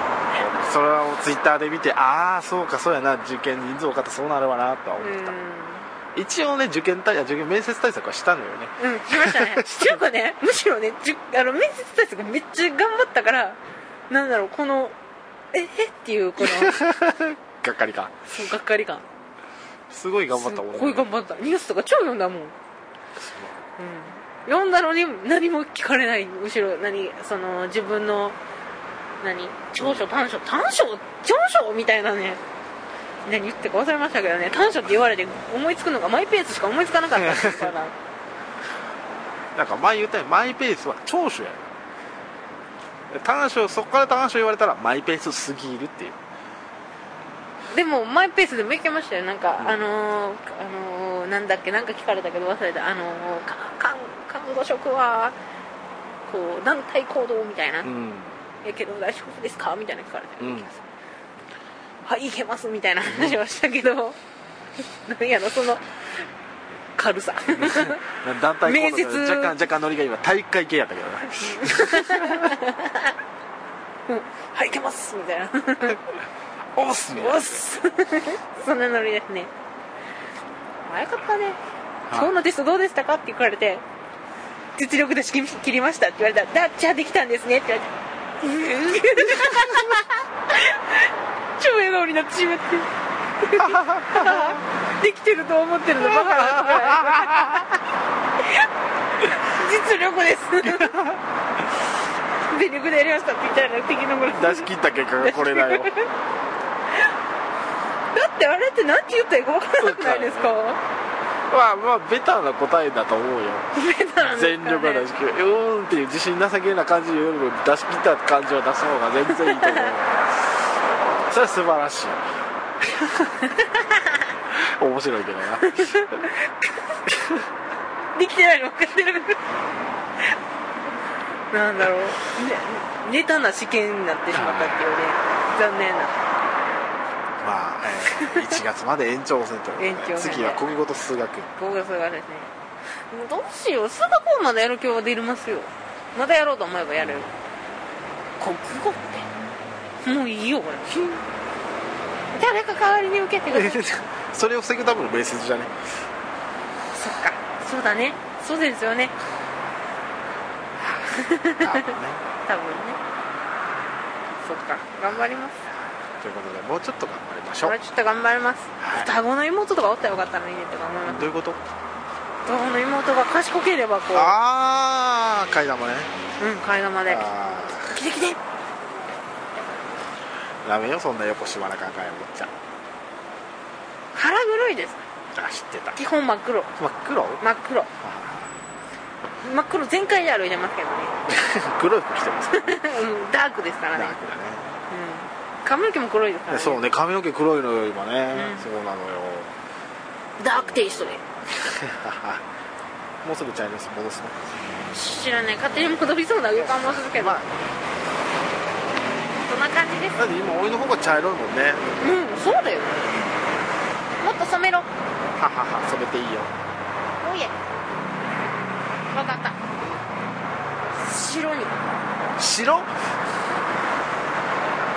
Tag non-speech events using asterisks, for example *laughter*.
それをツイッターで見てああそうかそうやな受験人数多かったそうなるわなとは思った、一応ね受験対あ受験面接対策はしたのよねうん、しました *laughs* ね。っていうかね、むしろね、じゅあの面接対策めっちゃ頑張ったから、なんだろう、この、ええってい *laughs* う、この、がっかりかそのがっかり感。すごい頑張ったもんすっごい頑張った。ニュースとか超読んだもん。うん。読んだのに何も聞かれない。むしろ、何、その、自分の、何、長所、短所、短所、長所みたいなね。何言ってか忘れましたけどね短所って言われて思いつくのがマイペースしか思いつかなかった *laughs* からなんか前言ったようにマイペースは長所やろ短所そこから短所言われたらマイペースすぎるっていうでもマイペースでもいけましたよなんか、あのーあのーなんだっけなんか聞かれたけど忘れたあのーか看看護職はこう団体行動みたいな、うんやけど大丈夫ですかみたいな聞かれて、うんはいいけますみたいな話をした *laughs* けど何やろその軽 *laughs* さ団体行動面接若干若干ノリが今体育会系やったけどねはいいけますみたいなおっすねおっすそんなノリですねあよかったね今日のテストどうでしたかって聞かれて実力で仕切りましたって言われたらだじゃあできたんですねって言われてうー超笑顔になって *laughs* しまってできてると思ってるのバカだと実力 *laughs* です全力でやりましたみたいな的なもの出し切った結果がこれ *laughs* だよだってあれって何て言ったらいいか分からなくないですかまあまあベタな答えだと思うよベタなんですかね *laughs* 全力は出し切るうーんっていう自信なさげな感じよりも出し切った感じを出す方が全然いい *laughs* と思うそれは素晴ら *laughs* しい面白いけどなできてないの分かってるなんだろうねネタな試験になってしまったっていうね残念なまあ、えー1月まで延長戦ということで延長戦で次は国語と数 *laughs* 学僕がそれがですねもうどうしよう数学はまだやる気は出れますよまだやろうと思えばやれる国語ってもういいよこれ誰か代わりに受けてくれそれを防ぐための面接 *laughs* じゃねそっかそうだねそうですよねあね多分ねそっか頑張りますということでもうちょっと頑張りましょこれうちょっと頑張ります、はい双子の妹とかおったらよかったのにねとか思いますどういうこと双子の妹が賢ければこうああ階段もねうん替え玉であ「来て来て!」ーダメよそんな横島な考えを持っちゃ腹黒いですあ知って *laughs* た基本真っ黒真っ黒真っ黒真っ黒全開で歩いてますけど *laughs* 黒い服着てますからねね、 *laughs* うん、ダークです *laughs* からダねークだねうん髪の毛も黒いですからねそうね髪の毛黒いのよ今ね、うんそうなのよ *laughs* ダークテイストでもうすぐチャイニーズ戻すね知らない勝手に戻りそうな予感もするけど、まあそんな感じですだって今俺の方が茶色いもんねうんそうだよもっと染めろははは染めていいよも青やわかった白に白 ?OK